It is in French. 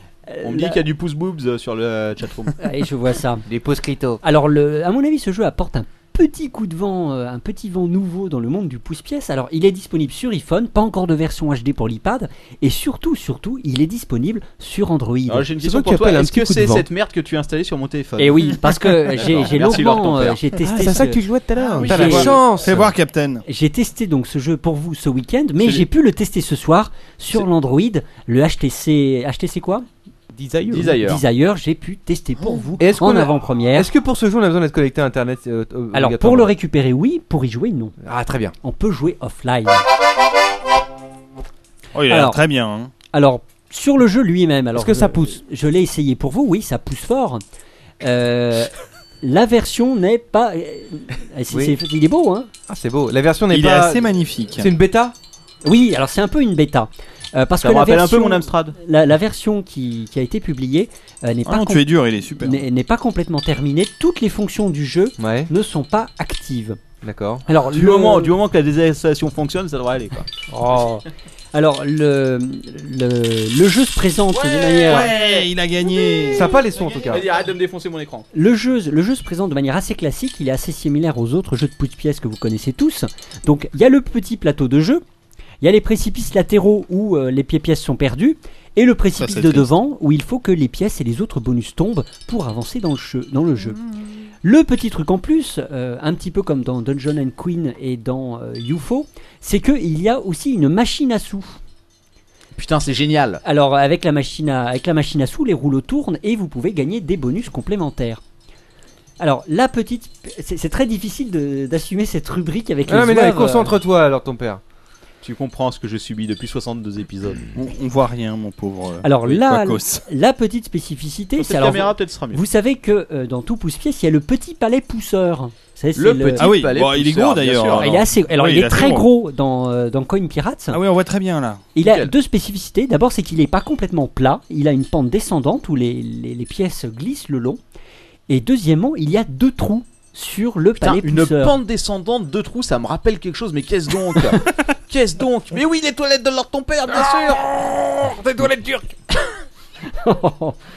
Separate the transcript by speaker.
Speaker 1: euh,
Speaker 2: On me dit
Speaker 1: la-
Speaker 2: qu'il y a du pouce boobs euh, sur le chatroom.
Speaker 1: Allez, je vois ça.
Speaker 3: Des pauses crypto.
Speaker 1: Alors, le, à mon avis, ce jeu apporte un petit coup de vent, euh, un petit vent nouveau dans le monde du pouce-pièce. Alors, il est disponible sur iPhone, pas encore de version HD pour l'iPad, et surtout, surtout, il est disponible sur Android.
Speaker 2: Alors Ah, j'ai une
Speaker 4: C'est
Speaker 2: question
Speaker 4: moi qui
Speaker 2: pour toi.
Speaker 4: appelle un
Speaker 2: Est-ce que
Speaker 4: petit coup de
Speaker 2: c'est
Speaker 4: vent.
Speaker 2: cette merde que tu as installée sur mon téléphone
Speaker 1: et Eh oui, parce que j'ai
Speaker 2: D'accord, merci,
Speaker 1: j'ai
Speaker 2: Laure, ton
Speaker 1: longuement, euh,
Speaker 2: père.
Speaker 1: j'ai
Speaker 4: Ah,
Speaker 1: testé,
Speaker 4: c'est à ça
Speaker 1: ce-
Speaker 4: que tu jouais tout à l'heure.
Speaker 1: Oui,
Speaker 3: T'as la
Speaker 1: j'ai-
Speaker 3: chance
Speaker 5: Fais voir, Captain.
Speaker 1: j'ai testé donc ce jeu pour vous ce week-end, mais
Speaker 2: C'est-
Speaker 1: j'ai pu le tester ce soir sur
Speaker 2: C'est-
Speaker 1: l'Android, le HTC, HTC quoi
Speaker 4: Desire.
Speaker 2: Desire.
Speaker 1: Desire, j'ai pu tester
Speaker 4: Oh.
Speaker 1: pour vous
Speaker 3: Et est-ce qu'on
Speaker 1: en
Speaker 3: a-
Speaker 1: avant-première.
Speaker 3: Est-ce que pour ce jeu on a besoin d'être connecté à internet euh, euh,
Speaker 1: Alors, pour le
Speaker 3: obligatoirement
Speaker 1: récupérer, oui, pour y jouer, non.
Speaker 3: Ah, très bien.
Speaker 1: On peut jouer offline.
Speaker 5: Oh, il a l'air
Speaker 1: Alors.
Speaker 5: très bien. hein.
Speaker 1: Alors, sur le jeu lui-même, alors.
Speaker 4: Est-ce que
Speaker 1: je-
Speaker 4: ça pousse
Speaker 1: Je l'ai essayé pour vous, oui, ça pousse fort. Euh, la version n'est pas. euh, c'est-
Speaker 3: Oui.
Speaker 1: c'est- il est beau, hein
Speaker 3: Ah, c'est beau. La version n'est
Speaker 5: Il est
Speaker 3: pas.
Speaker 5: assez magnifique.
Speaker 3: C'est une bêta
Speaker 1: Oui, alors c'est un peu une bêta. Euh, parce
Speaker 2: Ça
Speaker 1: que
Speaker 2: me
Speaker 1: la
Speaker 2: rappelle
Speaker 1: version,
Speaker 2: un peu mon Amstrad.
Speaker 1: la, la version qui, qui a été publiée euh, n'est
Speaker 5: Ah
Speaker 1: pas
Speaker 5: non,
Speaker 1: com-
Speaker 5: tu es dur, il est super.
Speaker 1: n'est- n'est pas complètement terminée. Toutes les fonctions du jeu
Speaker 3: Ouais,
Speaker 1: ne sont pas actives.
Speaker 3: d'accord.
Speaker 1: Alors,
Speaker 2: Du
Speaker 1: le-
Speaker 2: moment, du moment que la désinstallation fonctionne, ça devrait aller. Quoi.
Speaker 1: Oh. Alors, le, le, le jeu se présente de manière.
Speaker 5: Ouais, il a gagné.
Speaker 3: Sympa les sons en tout cas.
Speaker 2: arrête de me défoncer mon écran.
Speaker 1: Le jeu, le jeu se présente de manière assez classique, il est assez similaire aux autres jeux de pouce-pièce que vous connaissez tous. Donc il y a le petit plateau de jeu, il y a les précipices latéraux où euh, les pieds-pièces sont perdus, et le précipice
Speaker 5: c'est
Speaker 1: de
Speaker 5: triste.
Speaker 1: devant où il faut que les pièces et les autres bonus tombent pour avancer dans le jeu. Dans le, jeu. le petit truc en plus, euh, un petit peu comme dans Dungeon and Queen et dans euh, UFO, c'est qu'il y a aussi une machine à sous.
Speaker 2: Putain, c'est génial.
Speaker 1: Alors avec la machine à, avec la machine à sous, les rouleaux tournent et vous pouvez gagner des bonus complémentaires. Alors la petite, c'est c'est très difficile de- d'assumer cette rubrique avec les
Speaker 3: Ah, mais non, mais
Speaker 1: zouaves, euh,
Speaker 3: concentre-toi alors ton père.
Speaker 2: Tu comprends ce que je subis depuis 62 épisodes.
Speaker 5: On, on voit rien, mon pauvre. euh,
Speaker 1: Alors là,
Speaker 5: Quacos.
Speaker 1: la petite spécificité,
Speaker 2: Cette
Speaker 1: c'est alors
Speaker 2: caméra
Speaker 1: vous,
Speaker 2: peut-être sera mieux.
Speaker 1: vous savez que euh, dans tout pouce-pièce, il y a le petit palais pousseur. Vous savez, c'est
Speaker 2: Le petit Ah,
Speaker 5: Ah oui,
Speaker 2: palais
Speaker 5: bon, il est
Speaker 2: pousseur,
Speaker 5: gros,
Speaker 2: bien
Speaker 5: d'ailleurs,
Speaker 2: sûr.
Speaker 1: Alors, il est assez. Alors
Speaker 5: Oui,
Speaker 1: il,
Speaker 5: il
Speaker 1: est
Speaker 5: est
Speaker 1: très
Speaker 5: assez
Speaker 1: gros dans euh, dans Coin Pirates.
Speaker 5: Ah oui, on voit très bien là.
Speaker 1: Il a
Speaker 2: Nickel.
Speaker 1: deux spécificités. D'abord, c'est qu'il n'est pas complètement plat. Il a une pente descendante où les, les- les pièces glissent le long. Et deuxièmement, il y a deux trous sur le
Speaker 2: Putain,
Speaker 1: palais
Speaker 2: une
Speaker 1: pousseur.
Speaker 2: pente descendante, deux trous, ça me rappelle quelque chose, mais qu'est-ce donc Qu'est-ce donc Mais oui, les toilettes de leur ton père, bien sûr
Speaker 6: Des toilettes turques